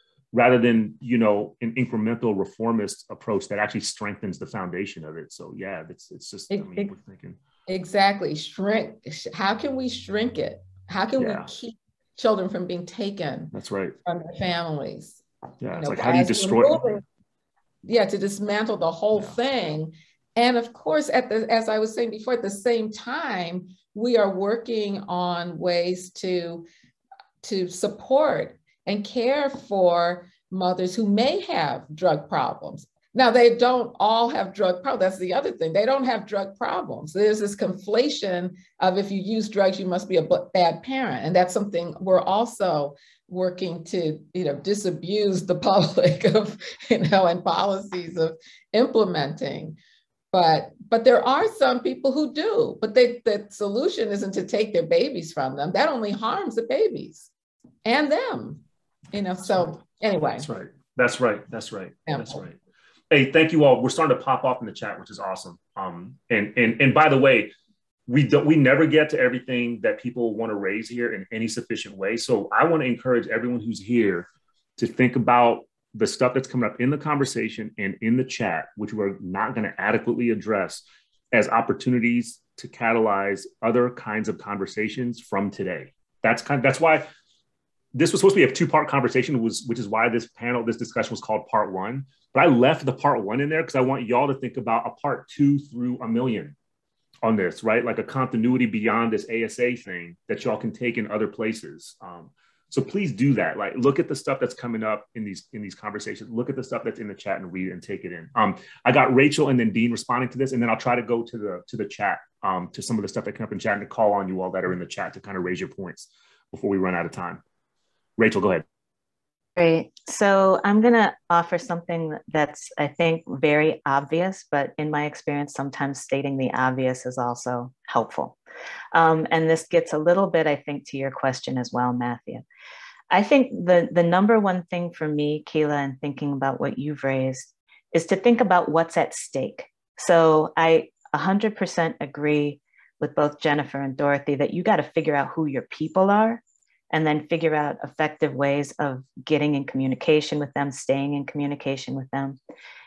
rather than you know an incremental reformist approach that actually strengthens the foundation of it. So yeah it's it's just it, I mean, we're thinking. exactly. Shrink how can we shrink it? How can yeah. we keep children from being taken that's right. from their families? Yeah you it's know, like how do you destroy moving, yeah to dismantle the whole yeah. thing and of course at the as i was saying before at the same time we are working on ways to to support and care for mothers who may have drug problems. Now, they don't all have drug problems. That's the other thing. They don't have drug problems. There's this conflation of if you use drugs, you must be a bad parent. And that's something we're also working to, you know, disabuse the public of, you know, and policies of implementing. But but there are some people who do, but they, the solution isn't to take their babies from them. That only harms the babies and them you know so anyway that's right that's right that's right that's right hey thank you all. We're starting to pop off in the chat which is awesome. Um and and and by the way we don't we never get to everything that people want to raise here in any sufficient way. So i want to encourage everyone who's here to think about the stuff that's coming up in the conversation and in the chat which we're not going to adequately address as opportunities to catalyze other kinds of conversations from today. That's kind of, that's why this was supposed to be a two part conversation, was which is why this panel, this discussion was called part one. But I left the part one in there because I want y'all to think about a part two through a million on this, right? Like a continuity beyond this ASA thing that y'all can take in other places. Um, so please do that. Like look at the stuff that's coming up in these in these conversations. Look at the stuff that's in the chat and read and take it in. Um, I got Rachel and then Dean responding to this, and then I'll try to go to the to the chat um, to some of the stuff that came up in chat and to call on you all that are in the chat to kind of raise your points before we run out of time. Rachel, go ahead. Great. So I'm going to offer something that's, I think, very obvious, but in my experience, sometimes stating the obvious is also helpful. Um, and this gets a little bit, I think, to your question as well, Matthew. I think the, the number one thing for me, Kyla, and thinking about what you've raised is to think about what's at stake. So I 100% agree with both Jennifer and Dorothy that you got to figure out who your people are and then figure out effective ways of getting in communication with them, staying in communication with them.